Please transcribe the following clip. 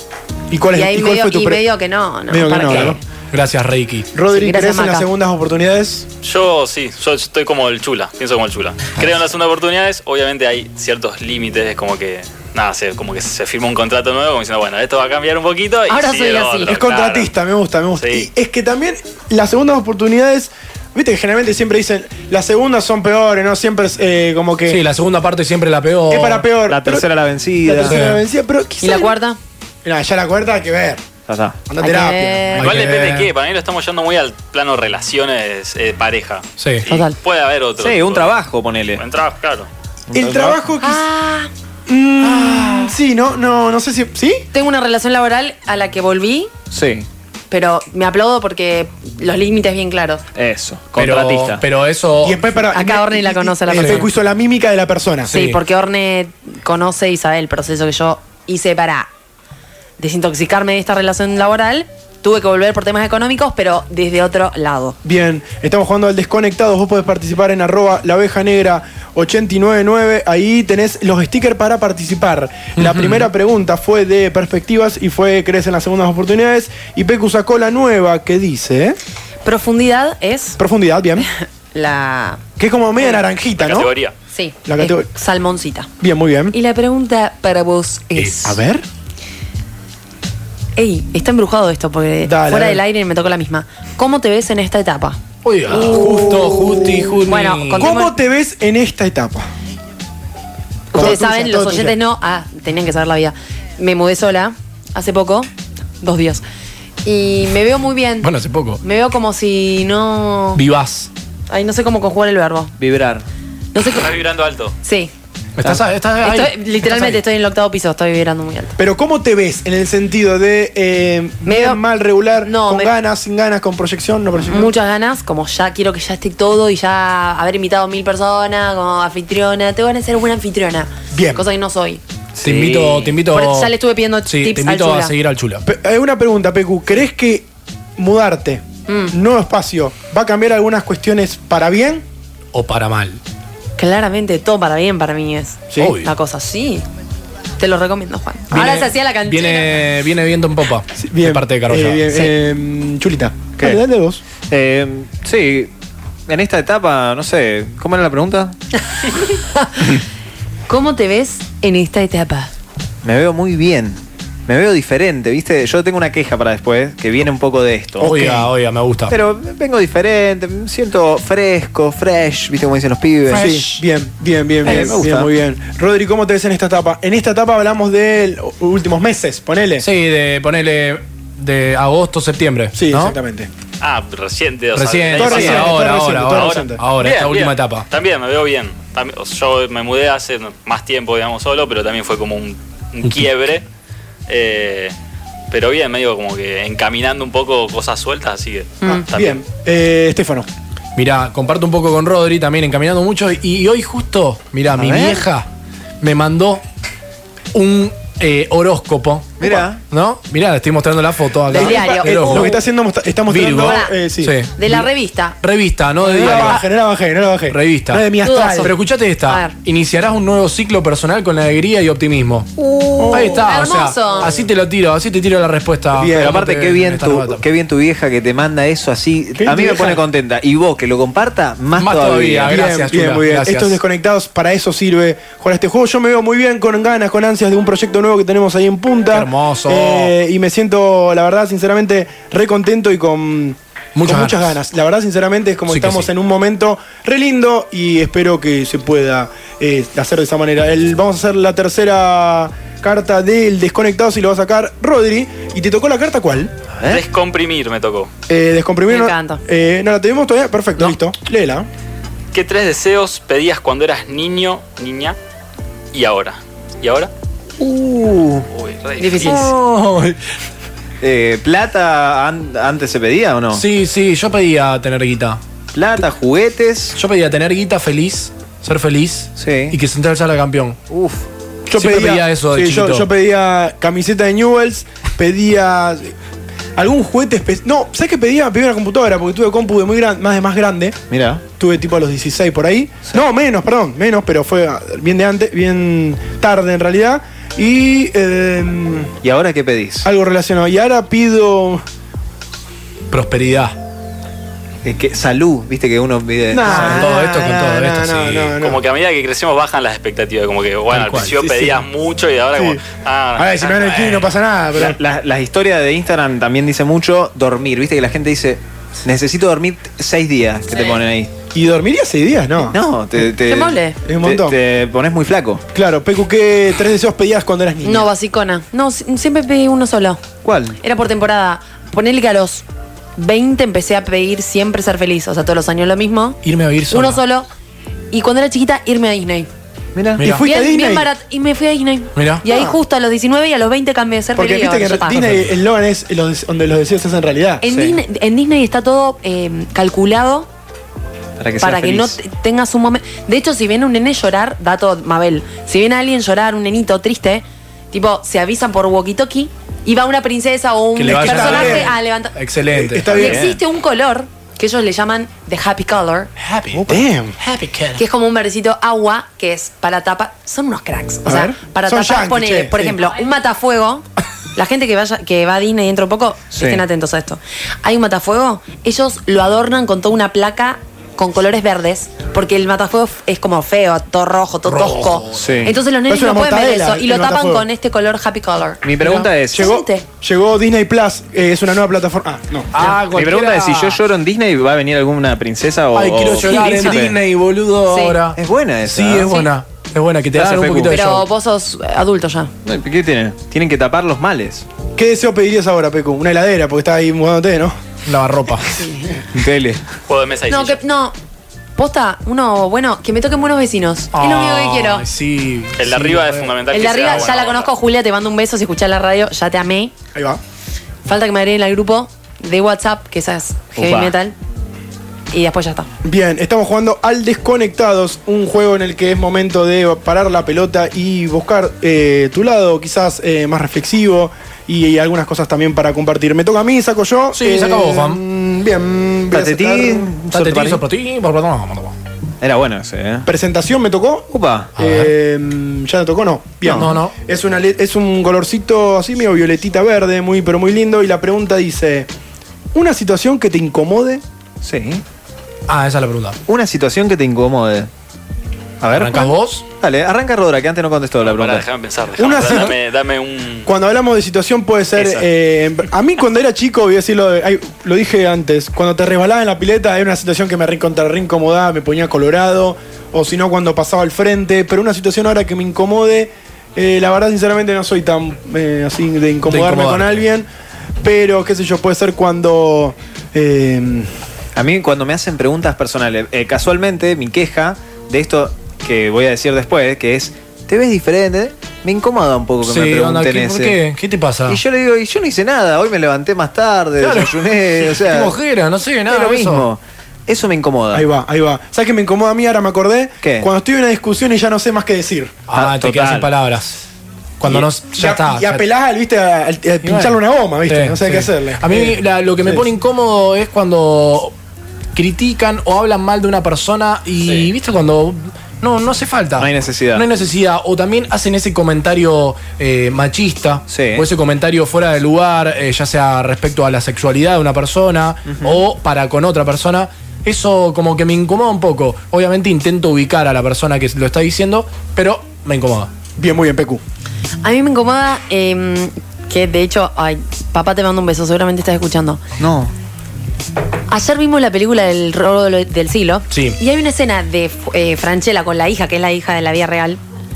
¿Y cuál, es, y ahí y cuál medio, fue tu y pre- medio que no, no. medio que ¿para no, qué? ¿no? Gracias, Reiki. Rodri, Sí, gracias, ¿crees en las Maca. segundas oportunidades? Yo sí, yo estoy como el chula, pienso como el chula. Creo en las segundas oportunidades, obviamente hay ciertos límites, es como que. Nada, se, como que se firma un contrato nuevo, como diciendo, bueno, esto va a cambiar un poquito. Y sigue el otro, Es claro. contratista, me gusta, me gusta. Y es que también las segundas oportunidades, viste que generalmente siempre dicen, las segundas son peores, ¿no? Siempre es eh, como que. Sí, la segunda parte siempre la peor. Es para peor. La tercera la vencida. La tercera la vencida, pero quizás. ¿Y la cuarta? No, ya la cuarta hay que ver. Ya está. Anda a terapia. Igual Hay que depende de ver. qué, para mí lo estamos yendo muy al plano relaciones, eh, pareja. Sí, total. Puede haber otro. Sí, un tipo. trabajo, ponele. Un trabajo, claro. El trabajo quizás. ah. Mm, Sí, no, no, no sé si. ¿Sí? Tengo una relación laboral a la que volví, Sí, pero me aplaudo porque los límites bien claros. eso. Pero- Contratista. Pero, eso. Y después para. Acá Orne la conoce a la el persona. Pecu hizo la mímica de la persona. Sí, porque Orne conoce y sabe el proceso que yo hice para desintoxicarme de esta relación laboral. Tuve que volver por temas económicos, pero desde otro lado. Bien, estamos jugando al Desconectados. Vos podés participar en arroba la oveja negra 899. Ahí tenés los stickers para participar. La primera pregunta fue de perspectivas y fue crees en las segundas oportunidades. Y Pecu sacó la nueva que dice. Profundidad es. Profundidad, bien. La. Que es como media naranjita, ¿no? Sí. La categoría. es Salmoncita. Bien, muy bien. Y la pregunta para vos es. Eh, A ver. Ey, está embrujado esto porque Dale, fuera a ver. del aire me tocó la misma. ¿Cómo te ves en esta etapa? Oiga, ah, Uh. justo, justi, justi. Bueno, ¿Cómo continuemos. te ves en esta etapa? Ustedes Todo saben, tuyo, los todo oyentes tuyo. no. Ah, tenían que saber la vida. Me mudé sola hace poco, dos días. Y me veo muy bien. Bueno, hace poco. Me veo como si no. Vivaz. Ay, no sé cómo conjugar el verbo. Vibrar. No sé cómo. Estás vibrando alto. Sí. Estás, estás ahí. Estoy- Estás literalmente ahí. estoy en el octavo piso, estoy vibrando muy alto. Pero ¿cómo te ves en el sentido de eh, bien, mal, regular, con ganas, sin ganas, con proyección, no proyección? Muchas ganas, como ya quiero que ya esté todo y ya haber invitado mil personas, como anfitriona, te van a ser buena anfitriona. Bien. Cosa que no soy. Te invito, te invito. Por eso ya le estuve pidiendo Sí, tips te invito al a Zula. seguir al Chula. Pe- Hay una pregunta, Pecu. ¿Crees que mudarte, nuevo espacio, va a cambiar algunas cuestiones para bien? O para mal. Claramente, todo para bien para mí es. Sí. Obvio. La cosa, sí. Te lo recomiendo, Juan. Viene- Ahora se hacía la canchera. Viene, viene viento en popa. De parte de Carolla. Eh, bien, eh, Chulita, dale, dale vos. Eh, sí, en esta etapa, no sé, ¿cómo era la pregunta? ¿Cómo te ves en esta etapa? Me veo muy bien. Me veo diferente, ¿viste? Yo tengo una queja para después, que viene un poco de esto. Oiga, oiga, me gusta. Pero vengo diferente, me siento fresco, fresh, ¿viste cómo dicen los pibes? Sí, bien, bien, bien, Eh, bien, me gusta. bien, muy bien. Rodri, ¿cómo te ves en esta etapa? En esta etapa hablamos de l- últimos meses, ponele. Sí, de ponele de agosto, septiembre. Sí, ¿no? exactamente. Ah, reciente. O Reciente, del año sí, pasado. ahora, ahora, ahora, ahora, esta última etapa. También me veo bien. También- o sea, yo me mudé hace más tiempo, digamos, solo, pero también fue como un, un quiebre. Eh, pero bien, medio como que encaminando un poco cosas sueltas, así que. Mm. ah, está Ah, Bien, eh, Estefano. Mira, comparto un poco con Rodri también, encaminando mucho. Y, y hoy justo, mira, mi ver. vieja me mandó un eh, horóscopo. Mira. ¿No? Mira, le estoy mostrando la foto acá. Del diario. Eh, uh. Del ojo. Eh, Lo que está haciendo mostra- está mostrando. Virgo. eh, sí. Sí. De la revista. Revista, no de No la diario. bajé, no la bajé, no la bajé. Revista. No de mi astral. Dudoso. Pero escuchate A esta. ver. Iniciarás un nuevo ciclo personal con alegría y optimismo. Ahí está, o Uh, hermoso. sea, así te lo tiro, así te tiro la respuesta. Pero aparte, qué bien, Esta nueva tu, etapa. qué bien tu vieja que te manda eso así. bien A tu mí me vieja. pone contenta. Y vos, que lo comparta, más, Más todavía, todavía. Ah, gracias. bien, Chula, muy bien. gracias. Estos desconectados para eso sirve. Jugar este juego yo me veo muy bien, con ganas, con ansias de un proyecto nuevo que tenemos ahí en punta. hermoso. Eh, y me siento, la verdad, sinceramente, re contento y con Muchas con muchas ganas. ganas. La verdad, sinceramente, es como Sí que estamos sí. en un momento re lindo y espero que se pueda eh, hacer de esa manera. El- vamos a hacer la tercera carta del desconectado si lo va a sacar Rodri. ¿Y te tocó la carta cuál? ¿Eh? Descomprimir me tocó. Eh, descomprimir. Me no- encanta. eh, no la tuvimos todavía. Perfecto, listo. Léela. ¿Qué tres deseos pedías cuando eras niño, niña y ahora? ¿Y ahora? Uy, re difícil. Eh, ¿Plata an- antes se pedía o no? Sí, sí, yo pedía tener guita. Plata, juguetes. Yo pedía tener guita feliz, ser feliz y que Central sea la campeón. Uf. Yo Siempre pedía, eso de sí, yo, chiquito. yo pedía camiseta de Newells, pedía algún juguete especial. No, ¿sabes qué pedía? Pedía una computadora porque tuve compu de muy gran- más de más grande. Mira. Tuve tipo a los 16 por ahí. No, menos, perdón, menos, pero fue ah, bien de antes, bien tarde en realidad. Y em, ¿Y ahora qué pedís? algo relacionado. Y ahora pido. Prosperidad. Eh, que- salud, viste que uno pide. Nah, Eh, Con todo esto, con todo no, esto, no, sí. no, no. Como que a medida que crecemos bajan las expectativas. Como que, bueno, Tal al cual, principio sí, pedías mucho y ahora Sí. como. Ah, A ver, si me dan el kilo no pasa nada, pero. La- la- las historias de Instagram también dice mucho dormir, viste que la gente dice. Necesito dormir seis días que te ponen ahí. ¿Y dormiría seis días? No. No, te. te Qué mole. Es un montón. Te, te pones muy flaco. Claro, Pecu, ¿qué tres deseos pedías cuando eras niño? No, basicona. No, si- siempre pedí uno solo. ¿Cuál? Era por temporada. Ponerle que a los 20 empecé a pedir siempre ser feliz. O sea, todos los años lo mismo. Irme a vivir solo. Uno solo. Y cuando era chiquita, irme a Disney. Mira. Mirá. ¿Y bien, fuiste a Disney? bien barato. Y me fui a Disney. Mirá. Y ahí Ah. justo a los 19 y a los 20 cambié de ser Porque feliz. viste que Ya está. en Disney el Logan es eh, los des- donde los deseos se hacen realidad. En, Disney, en Disney está todo eh, calculado Para que para seas que no feliz. te- tengas un momento. De hecho, si viene un nene llorar, dato Mabel, si viene alguien llorar, un nenito triste, tipo, se avisan por walkie-talkie y va una princesa o un Que le vaya personaje bien. a levantar. Excelente. Está Y bien. existe un color que ellos le llaman the happy color, Happy. Damn. Happy kid. que es como un verdecito agua, que es para tapar. Son unos cracks. O A sea, ver. para Son tapar, yankees, ponele, che, por sí. ejemplo, un matafuego. La gente que vaya, que va a Disney dentro de poco, Sí. estén atentos a esto. Hay un matafuego, ellos lo adornan con toda una placa con colores verdes, porque el matafuego es como feo, todo rojo, todo Rojo, tosco. sí. Entonces los nenes Parece no una pueden ver mortadela eso y el lo tapan matafuego. con este color happy color. Mi pregunta No. es- Llegó, Gente. llegó Disney Plus, eh, es una nueva plataforma. Ah, no. Ah, Mi cualquiera- pregunta es si yo lloro en Disney va a venir alguna princesa o. Ay, quiero o llorar en príncipe? Disney, boludo, Sí. ahora. Es buena esa. Sí, es buena. Es buena, que te Gracias, hagan un Facu. poquito de Pero show. vos sos eh, adulto ya. No, ¿Qué tienen? Tienen que tapar los males. Ah, ¿Qué deseo pedirías ahora, Pecu? Una heladera, porque estás ahí mudándote, ¿no? Lavarropa. Tele. Juego de mesa y No, silla. que, no. Posta, uno bueno, que me toquen buenos vecinos. Ah, es lo único que quiero. Ay, Sí. El de arriba es fundamental. El de que arriba sea ya buena la onda. conozco, Julia, te mando un beso si escuchás la radio, ya te amé. Ahí va. Falta que me agreguen al grupo de WhatsApp, que esa es heavy Upa. metal. Y después ya está. Bien, estamos jugando al Desconectados, un juego en el que es momento de parar la pelota y buscar eh, tu lado quizás eh, más reflexivo y, y algunas cosas también para compartir. ¿Me toca a mí? ¿Saco yo? Eh, Sí, saca vos, Juan. Bien, voy a Date ti, sacar- date ti, soplatí, por favor, no, no, no. Era bueno ese, ¿eh? Presentación me tocó. Upa. Eh, ya me tocó, no. Bien. No, no. Es, una le- es un colorcito así, medio violetita verde, muy, pero muy lindo. Y la pregunta dice: ¿Una situación que te incomode? Sí. Ah, esa es la pregunta. Una situación que te incomode. A ver. ¿Arrancás vos? Dale, arranca Rodra, que antes no contestó la pregunta. Pará, déjame pensar. dejame Una pensar, situ- dame, dame un. Cuando hablamos de situación puede ser. Esa. eh, a mí cuando era chico, voy a decirlo, de- ay, lo dije antes, cuando te resbalaba en la pileta era una situación que me recontra reincomodaba, me ponía colorado, o si no cuando pasaba al frente, pero una situación ahora que me incomode, eh, la verdad sinceramente no soy tan eh, así de incomodarme con incomodarte. alguien, pero qué sé yo, puede ser cuando... eh, A mí cuando me hacen preguntas personales, eh, casualmente mi queja de esto que voy a decir después, que es, ¿te ves diferente? Me incomoda un poco que Sí, me pregunten onda, ¿qué, ¿por ese. qué? ¿Qué te pasa? Y yo le digo, y yo no hice nada, hoy me levanté más tarde, Claro. desayuné, o sea. Tengo ojeras, no sé, nada, Es lo eso. mismo. Eso me incomoda. Ahí va, ahí va. ¿Sabes qué me incomoda a mí? Ahora me acordé. Ah. ¿Qué? Cuando estoy en una discusión y ya no sé más qué decir. Ah, te quedas sin palabras. Cuando no. y, Ya está. Y ya- apelás, al, viste, a, al- a pincharle una goma, viste. Sí, no sé sí. qué hacerle. A mí Eh, la- lo que me sí. pone incómodo es cuando critican o hablan mal de una persona y viste cuando no no hace falta. No hay necesidad. No hay necesidad. O también hacen ese comentario eh, machista o ese comentario fuera de lugar, eh, ya sea respecto a la sexualidad de una persona o para con otra persona. Eso como que me incomoda un poco. Obviamente intento ubicar a la persona que lo está diciendo, pero me incomoda. Bien, muy bien, PQ. A mí me incomoda eh, que, de hecho, ay, papá te manda un beso, seguramente estás escuchando. No. Ayer vimos la película El robo del del siglo. Sí. Y hay una escena de eh, Franchella con la hija, que es la hija de la vida real,